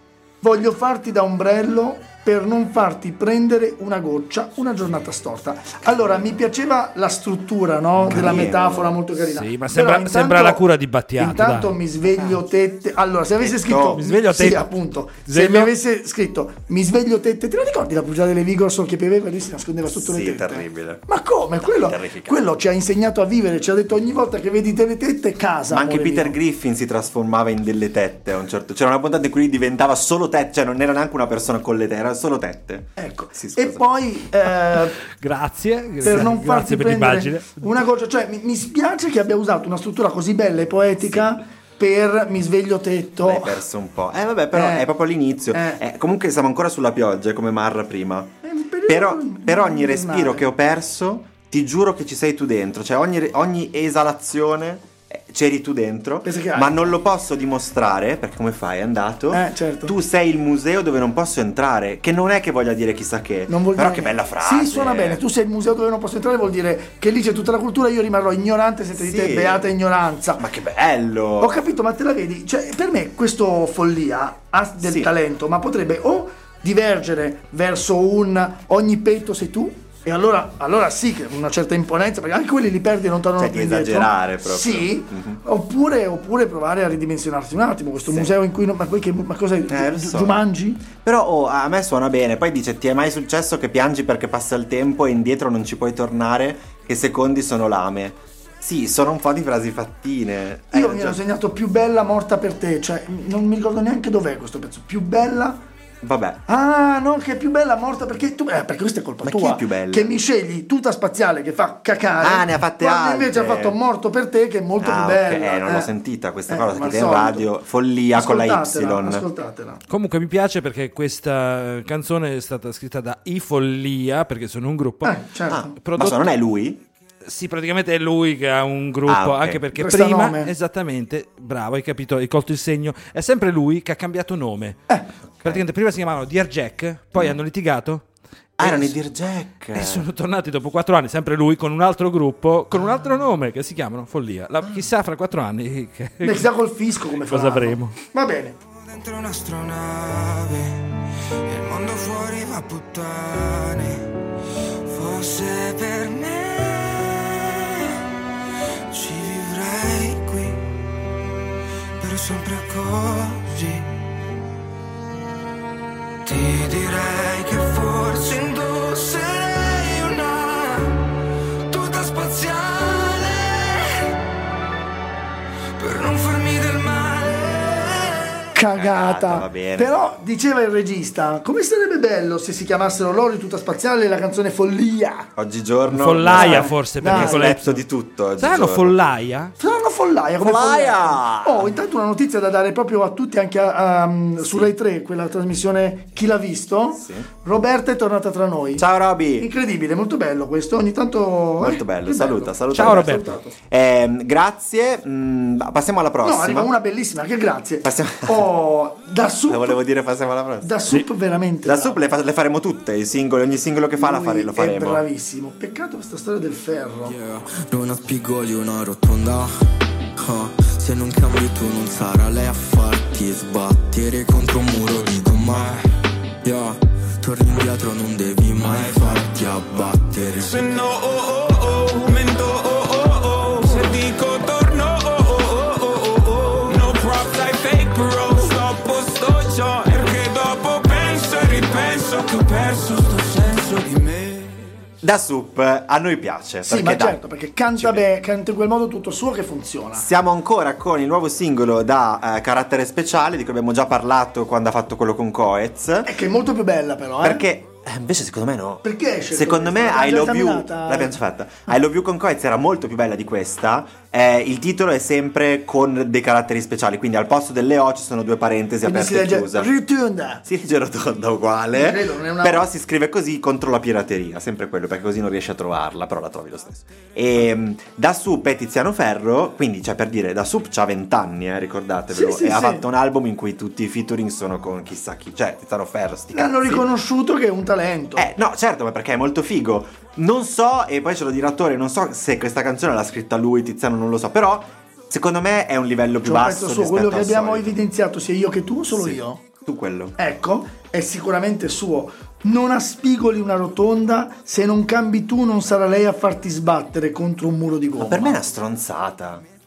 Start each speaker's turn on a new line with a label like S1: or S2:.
S1: voglio farti da ombrello per non farti prendere una goccia, una giornata storta. Allora, mi piaceva la struttura no? della metafora, molto carina.
S2: Sì, ma
S1: Però
S2: sembra- sembra la cura di Battiato,
S1: Intanto
S2: dai.
S1: mi sveglio tette. Allora, se avesse scritto...
S2: Mi sveglio
S1: Sì,
S2: tette.
S1: appunto. Se
S2: Sveglio-
S1: mi avesse scritto mi sveglio tette... Te la ricordi la pugiata delle Vigorson che pioveva e lui si nascondeva sotto
S3: Sì,
S1: le tette?
S3: terribile.
S1: Ma come? Quello,
S3: terrificante.
S1: quello ci ha insegnato a vivere, ci ha detto ogni volta che vedi delle tette, casa.
S3: Ma anche
S1: amore
S3: Peter
S1: mio.
S3: Griffin si trasformava in delle tette a un certo C'era una puntata in cui lui diventava solo tette, cioè non era neanche una persona con le tette, era solo tette.
S1: Ecco.
S3: Sì, scusa.
S1: e poi eh,
S2: Grazie,
S1: per non farti
S2: grazie per
S1: prendere
S2: l'immagine.
S1: una goccia. Cioè, mi, mi spiace che abbia usato una struttura così bella e poetica per mi sveglio
S3: L'hai
S1: tetto.
S3: perso un po'. Eh vabbè, però
S1: Oh. Eh.
S3: è proprio l'inizio.
S1: Eh.
S3: Eh, comunque siamo ancora sulla pioggia, come Marra prima.
S1: È un periodo
S3: Però, per ogni
S1: invernale.
S3: respiro che ho perso, ti giuro che ci sei tu dentro. Cioè, ogni, ogni esalazione eh, c'eri tu dentro.
S1: Pensa che hai-
S3: Ma non lo posso dimostrare, perché come fai? È andato.
S1: Eh, certo.
S3: Tu sei il museo dove non posso entrare. Che non è che voglia dire chissà che.
S1: Non vuol
S3: però
S1: dire
S3: che bella
S1: niente.
S3: frase.
S1: Sì, suona bene. Tu sei il museo dove non posso entrare, vuol dire che lì c'è tutta la cultura, io rimarrò ignorante se te
S3: Sì.
S1: dite beata ignoranza.
S3: Ma che bello!
S1: Ho capito, ma te la vedi? Cioè, per me questo follia ha del
S3: Sì.
S1: talento, ma potrebbe o divergere verso un ogni petto sei tu, e allora, allora sì, che una certa imponenza, perché anche quelli li perdi e non tornano
S3: Cioè,
S1: più
S3: di
S1: indietro.
S3: esagerare proprio. Mhm.
S1: Sì, oppure, oppure provare a ridimensionarsi un attimo, questo museo in cui... non- ma, poi che, ma cos'è?
S3: Eh, lo
S1: Tu-
S3: so.
S1: tu mangi?
S3: Però oh, a me suona bene, poi dice ti è mai successo che piangi perché passa il tempo e indietro non ci puoi tornare, che secondi sono lame. Sì, sono un po' di frasi fattine. Eh, Hai
S1: Io mi ero
S3: ragione.
S1: segnato più bella morta per te, cioè non mi ricordo neanche dov'è questo pezzo, più bella...
S3: Vabbè,
S1: Ah, no, che è più bella morta perché tu. Eh, perché questa è colpa
S3: Ma
S1: tua.
S3: chi è più bella?
S1: Che mi scegli tuta spaziale che fa cacare.
S3: Ah, ne ha fatte
S1: quando invece ha
S3: altre.
S1: fatto morto per te, che è molto
S3: Ah,
S1: più
S3: ok,
S1: bella.
S3: eh, non l'ho sentita questa
S1: cosa
S3: cosa, sentite in radio, follia con la Y.
S1: Ascoltatela.
S2: Comunque mi piace perché questa canzone è stata scritta da I Follia, perché sono un gruppo.
S1: Eh, certo.
S3: ah, ma
S2: prodotto-
S3: so, non è lui?
S2: Sì, praticamente è lui che ha un gruppo,
S3: Ah, ok.
S2: anche perché
S1: Resta
S2: prima,
S1: nome.
S2: esattamente, bravo, hai capito, hai colto il segno, è sempre lui che ha cambiato nome.
S1: Eh,
S2: Praticamente prima si chiamavano Dear Jack, poi
S1: Mm.
S2: hanno litigato.
S3: Ah,
S2: e-
S3: erano i Dear Jack.
S1: Eh,
S2: E sono tornati dopo quattro anni, sempre lui, con un altro gruppo, con un altro nome, che si chiamano Follia. La- chissà fra quattro anni che-
S1: Beh, chissà col fisco come fa.
S2: Cosa avremo?
S1: Va bene.
S4: Dentro un'astronave e il mondo fuori va a puttane. Forse per me ci vivrai qui per sempre così. Ti direi che forse indosserei una tuta spaziale per non farmi del male.
S1: Cagata.
S3: Cagata, va bene.
S1: Però diceva il regista: come sarebbe bello se si chiamassero loro di tuta spaziale la canzone Follia.
S3: Oggigiorno...
S2: Follaia
S1: no.
S2: forse,
S1: No,
S2: perché
S1: no,
S2: con
S3: Ho
S2: le...
S3: letto di tutto oggigiorno.
S2: Saranno Follaia?
S1: Saranno follaia. Come
S3: Follaia!
S1: Oh, intanto una notizia da dare proprio a tutti, anche a, a- su Rai 3, quella trasmissione Chi l'ha visto? Roberta è tornata tra noi.
S3: Ciao Roby.
S1: Incredibile, molto bello questo. Ogni tanto. eh,
S3: Molto bello, saluta, saluta.
S2: Ciao, Roberto.
S3: Ehm, grazie, mm, passiamo alla prossima. Eh,
S1: No, arriva una bellissima, che grazie.
S3: Passiamo-
S1: Oh, da
S3: Eh,
S1: sup,
S3: Volevo dire passiamo alla prossima.
S1: da sup veramente.
S3: La
S1: bravo.
S3: sup le, fa- le faremo tutte, i singoli, ogni singolo che fa la fare- lo
S1: Lui È
S3: faremo.
S1: bravissimo. Peccato questa storia del ferro.
S5: Non ha spigoli una rotonda Ah, Se non cambi tu non sarà lei a farti sbattere contro un muro di gomma Yeah, Torni indietro non devi mai farti abbattere
S4: Se no, oh, oh, oh, mento, oh, oh, oh. Se dico torno, oh, oh, oh, oh, oh, oh. No props, I fake bro. Stoppo, sto già. Perché dopo penso e ripenso che ho perso sto senso di me.
S3: Da sup eh, a noi piace.
S1: Sì,
S3: perché
S1: ma
S3: dai,
S1: certo, perché canta, bene, canta in quel modo tutto suo che funziona.
S3: Siamo ancora con il nuovo singolo da eh, carattere speciale, di cui abbiamo già parlato quando ha fatto quello con Coez.
S1: È che è molto più bella, però. eh.
S3: Perché eh, invece secondo me no.
S1: Perché hai scelto
S3: Secondo me
S1: questa? L'abbiamo già Ah.
S3: I Love You
S1: esaminata.
S3: l'abbiamo già fatta. I Love You con Coez era molto più bella di questa. Eh, il titolo è sempre con dei caratteri speciali, quindi al posto delle O ci sono due parentesi
S1: Quindi si
S3: aperte e
S1: legge
S3: chiuse.
S1: Ritunda.
S3: Si legge rotonda uguale,
S1: Non credo, non è una-
S3: però si scrive così contro la pirateria, sempre quello, perché così non riesci a trovarla, però la trovi lo stesso. E, mh, da Sup è Tiziano Ferro, quindi cioè per dire, da Sup c'ha 20 anni, eh, ricordatevelo,
S1: Sì, sì,
S3: e ha
S1: sì.
S3: fatto un album in cui tutti i featuring sono con chissà chi, cioè Tiziano Ferro, sti
S1: L'hanno
S3: cazzi.
S1: riconosciuto che è un talento.
S3: Eh, no, certo, ma perché è molto figo. Non so, e poi ce lo dirà attore, non so se questa canzone l'ha scritta lui, Tiziano, non lo so, però secondo me è un livello
S1: C'è
S3: più
S1: un
S3: basso
S1: pezzo suo,
S3: rispetto
S1: quello che
S3: al
S1: abbiamo
S3: solito.
S1: evidenziato sia io che tu, solo
S3: Sì.
S1: io.
S3: Tu quello.
S1: Ecco, è sicuramente suo. Non ha spigoli una rotonda, se non cambi tu non sarà lei a farti sbattere contro un muro di gomma.
S3: Ma per me è una stronzata.